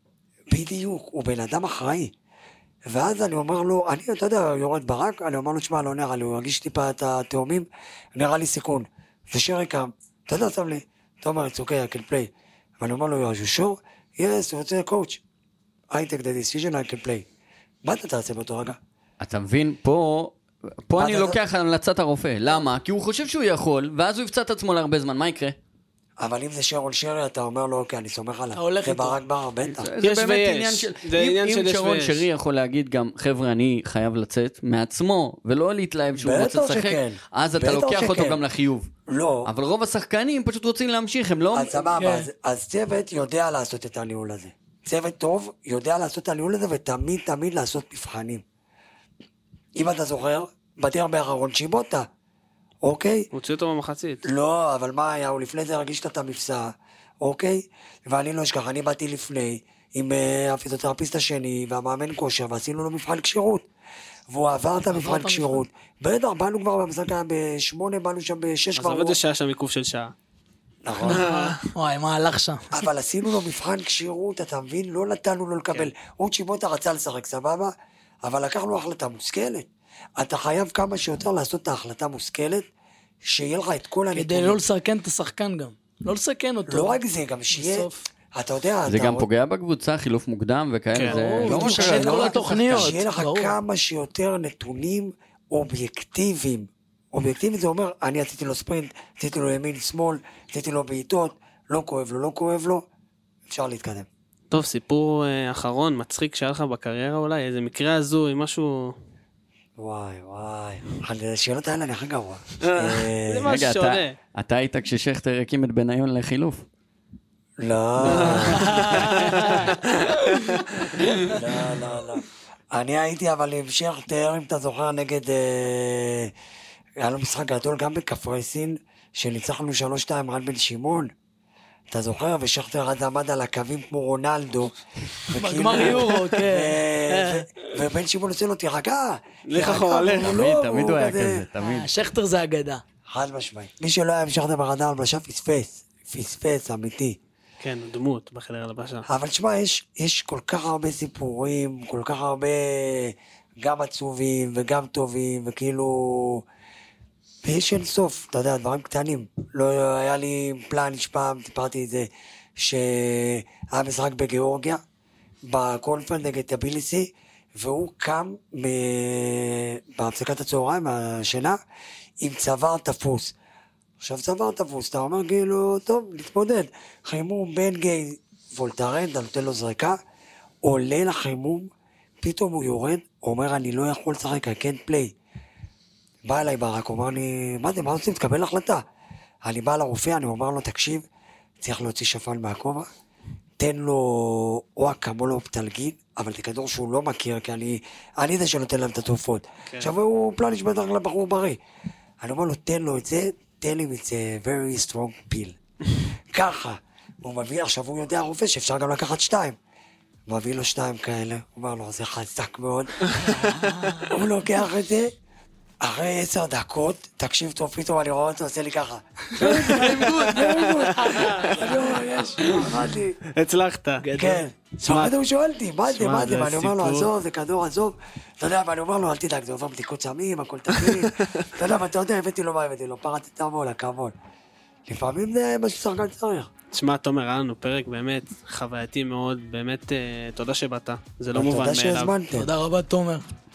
בדיוק, הוא בן אדם אחראי. ואז אני אומר לו, אני, אתה יודע, יורד ברק, אני אומר לו, שמע, לא נראה לי, הוא הרגיש טיפה את התאומים, נראה לי סיכון. ושרי קם, אתה יודע, שם לי, אתה אומר, it's okay, I can play. ואני אומר לו, are you sure? yes, הוא רוצה coach. I take the decision, I can play. מה אתה תעשה באותו רגע? אתה מבין, פה, פה אני לוקח המלצת הרופא. למה? כי הוא חושב שהוא יכול, ואז הוא יפצע את עצמו להרבה זמן, מה יקרה? אבל אם זה שרון שרי, אתה אומר לו, אוקיי, אני סומך עליו. אתה הולך זה איתו. ברק בר, בטח. זה יש באמת ויש. עניין של... זה אם- עניין של אם יש שרון ויש. שרי יכול להגיד גם, חבר'ה, אני חייב לצאת מעצמו, ולא להתלהב שהוא רוצה לשחק. אז אתה לוקח אותו. גם לחיוב. לא, אבל רוב השחקנים פשוט רוצים להמשיך, הם לא... אז סבבה, כן. אז, אז צוות יודע לעשות את הניהול הזה. צוות טוב יודע לעשות את הניהול הזה ותמיד תמיד לעשות מבחנים. אם אתה זוכר, בדרך האחרון שיבוטה, אוקיי? הוציא אותו במחצית. לא, אבל מה היה? הוא לפני זה הרגיש את המפסע, אוקיי? ואני לא אשכח, אני באתי לפני עם אה, הפיזיותרפיסט השני והמאמן כושר ועשינו לו מבחן כשירות. והוא עבר את המבחן. כשירות. בטח, באנו כבר במשחק היה בשמונה, באנו שם בשש אז כבר. עובד זה שהיה שם עיכוב של שעה. נכון. וואי, מה הלך שם? אבל עשינו לו מבחן כשירות, אתה מבין? לא נתנו לו לקבל. הוא צ'יבוטה רצה לשחק, סבבה? אבל לקחנו החלטה מושכלת. אתה חייב כמה שיותר לעשות את ההחלטה מושכלת, שיהיה לך את כל כדי הנתונים. לא לסכן את השחקן גם. לא לסכן אותו. לא רק זה, גם שיהיה... בסוף. אתה יודע, זה אתה גם רוצ- פוגע בקבוצה, חילוף מוקדם וכאלה, כן. זה... לא רק משנה זה, לא כל התוכניות. שיהיה לך. כמה שיותר נתונים אובייקטיביים. אובייקטיבי זה אומר, אני עשיתי לו ספרינט, עשיתי לו ימין, שמאל, עשיתי לו בעיטות, לא כואב לו, לא כואב לו, אפשר להתקדם. טוב, סיפור אה, אחרון, מצחיק שהיה לך בקריירה אולי, איזה מקרה הזוי, משהו... וואי, וואי. השאלות האלה אני הכי גרוע. זה אה, מה רגע, אתה- שעולה. אתה היית כששכטר הקים את בניון לחילוף? לא. לא, לא, לא. אני הייתי אבל עם שכטר, אם אתה זוכר, נגד... היה לו משחק גדול גם בקפריסין, שניצחנו 3-2 רן בן שמעון. אתה זוכר? ושכטר אז עמד על הקווים כמו רונלדו. בגמר יורו, כן. ובן שמעון עושה לו, תירגע. לך תירגע." אחורה, לך. הוא תמיד, לא, תמיד הוא היה כזה- תמיד. אה, שכטר זה אגדה. חד משמעית. מי שלא היה עם שכטר בחדר הלבשה פספס. פספס, אמיתי. כן, דמות בחדר הלבשה. אבל תשמע, יש, יש כל כך הרבה סיפורים, כל כך הרבה גם עצובים וגם טובים, וכאילו... ויש אין סוף, אתה יודע, דברים קטנים. לא היה לי פלניש פעם, סיפרתי את זה, שהיה משחק בגיאורגיה, בקונפרנט נגד טביליסי, והוא קם מ... בהפסקת הצהריים, מהשינה, עם צוואר תפוס. עכשיו צוואר תפוס, אתה אומר כאילו, טוב, נתמודד. חימום בן גיי וולטרן, אתה נותן לו זריקה, עולה לחימום, פתאום הוא יורד, אומר, אני לא יכול לשחק, I can't play. בא אליי ברק, אומר לי, מה זה, מה עושים? תקבל החלטה. אני בא לרופא, אני אומר לו, תקשיב, צריך להוציא שפן מהכובע, תן לו או אקמול או פטלגין, אבל זה כדור שהוא לא מכיר, כי אני, אני זה שנותן להם את התרופות. כן. עכשיו הוא פלניש בטח לבחור בריא. אני אומר לו, תן לו את זה, תן לי את זה very strong pill. ככה. הוא מביא, עכשיו הוא יודע הרופא שאפשר גם לקחת שתיים. הוא מביא לו שתיים כאלה, הוא אומר לו, זה חזק מאוד. הוא לוקח את זה, אחרי עשר דקות, תקשיב טוב, פתאום אני רואה אותו עושה לי ככה. אמרתי, הצלחת. כן. זה הוא שואל אותי, מה זה, מה זה, ואני אומר לו. עזוב, זה כדור, עזוב. אתה יודע, ואני אומר לו, אל תדאג, זה עובר בדיקות סמים, הכל תקין. אתה יודע, ואתה יודע, הבאתי לו מה הבאתי לו, פרט את המון, הכבוד. לפעמים זה מה ששחקן צריך. תשמע, תומר, היה לנו פרק באמת חווייתי מאוד, באמת אה, תודה שבאת, זה לא מובן תודה מאליו. שהזמנתם. תודה רבה, תומר.